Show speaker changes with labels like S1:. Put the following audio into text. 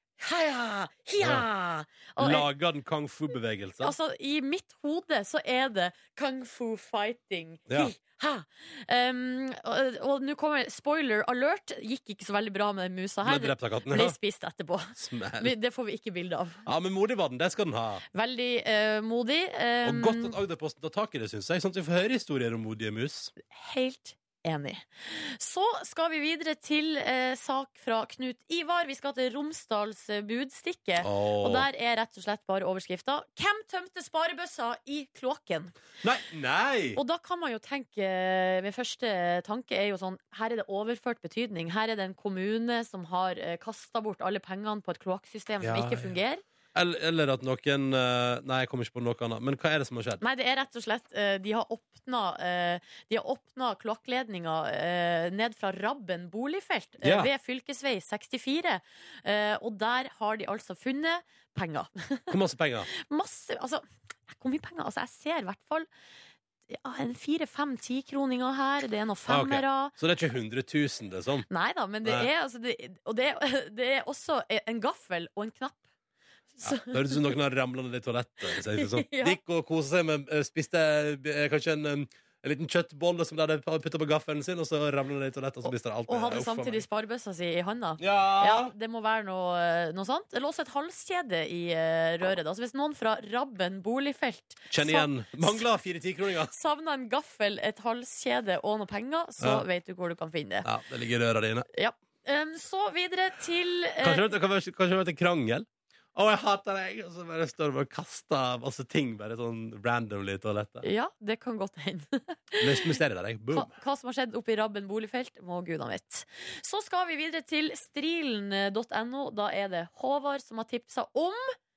S1: Heia! Hia! Og jeg,
S2: Lager den kung fu-bevegelser?
S1: altså, I mitt hode så er det kung fu fighting.
S2: Ja.
S1: Hi-ha! Um, og og nå kommer spoiler alert. Gikk ikke så veldig bra med den musa
S2: Ble
S1: her.
S2: drept av katten?
S1: Ble
S2: Ja.
S1: spist etterpå.
S2: Smell.
S1: Vi- Det får vi ikke bilde av.
S2: Ja, men modig var den. Det skal den ha.
S1: Veldig eh, modig. eh,
S2: Og godt at Agderposten tar tak i det, syns jeg. Sånn at vi får høre historier om modige mus.
S1: Helt enig. Så skal vi videre til eh, sak fra Knut Ivar. Vi skal til Romsdals eh, budstikke. Og
S2: Åh.
S1: der er rett og slett bare overskrifta 'Hvem tømte sparebøssa i kloakken?'
S2: Nei! nei.
S1: Og da kan man jo tenke eh, Min første tanke er jo sånn Her er det overført betydning. Her er det en kommune som har kasta bort alle pengene på et kloakksystem
S2: Ja,
S1: som ikke
S2: ja.
S1: fungerer.
S2: Eller, eller at noen eh, Nei, jeg kommer ikke på noe annet. Men hva er det som har skjedd?
S1: Nei, det er rett og slett eh, De har åpna, eh, de har åpna kloakkledninga eh, ned fra Rabben boligfelt eh,
S2: Ja.
S1: ved fylkesvei 64. eh, og der har de altså funnet penger.
S2: Hvor masse penger?
S1: Masse Altså, hvor mye penger? Altså, jeg ser i hvert fall ja, en fire-fem tikroninger her. Det er noen
S2: Ja, Ah, ok.
S1: femmere.
S2: Så det er ikke 100 000, det er sånn?
S1: Nei da, men det
S2: Nei.
S1: er altså det, Og det, er- det er også en gaffel og en knapp.
S2: Ja,
S1: Så,
S2: det høres ut som noen har ramla ned i toalettet. hvis jeg sier Sånn.
S1: Ja.
S2: Gikk og kosa seg med eh, Spiste eh, kanskje en, eh, en liten kjøttbolle som de hadde putta på gaffelen sin, og så ramla det ned i toalettet, og så mista det alt.
S1: og hadde
S2: Uff, faen meg.
S1: samtidig sparebøssa si i handa.
S2: ja.
S1: Ja, det må være noe, eh, noe sånt. Eller også et halskjede i eh, røret. Da. Så hvis noen fra Rabben boligfelt
S2: Kjenn igjen. Mangla fire tikroninger.
S1: savna en gaffel, et halskjede og noe penger, så
S2: Ja.
S1: vet du hvor du kan finne det.
S2: Ja, det ligger i røra dine.
S1: Ja. Um, så videre til eh,
S2: Kanskje det kanskje, kanskje det har vært en krangel? Å, jeg hater deg! Og så bare står du og kaster masse ting bare sånn randomly i toalettet.
S1: Ja, det kan godt hende.
S2: Løst mysteriet der, jeg.
S1: Hva,
S2: Boom.
S1: hva som har skjedd oppe i Rabben boligfelt, må gudene vite. Så skal vi videre til strilen.no. Da er det Håvard som har tipsa om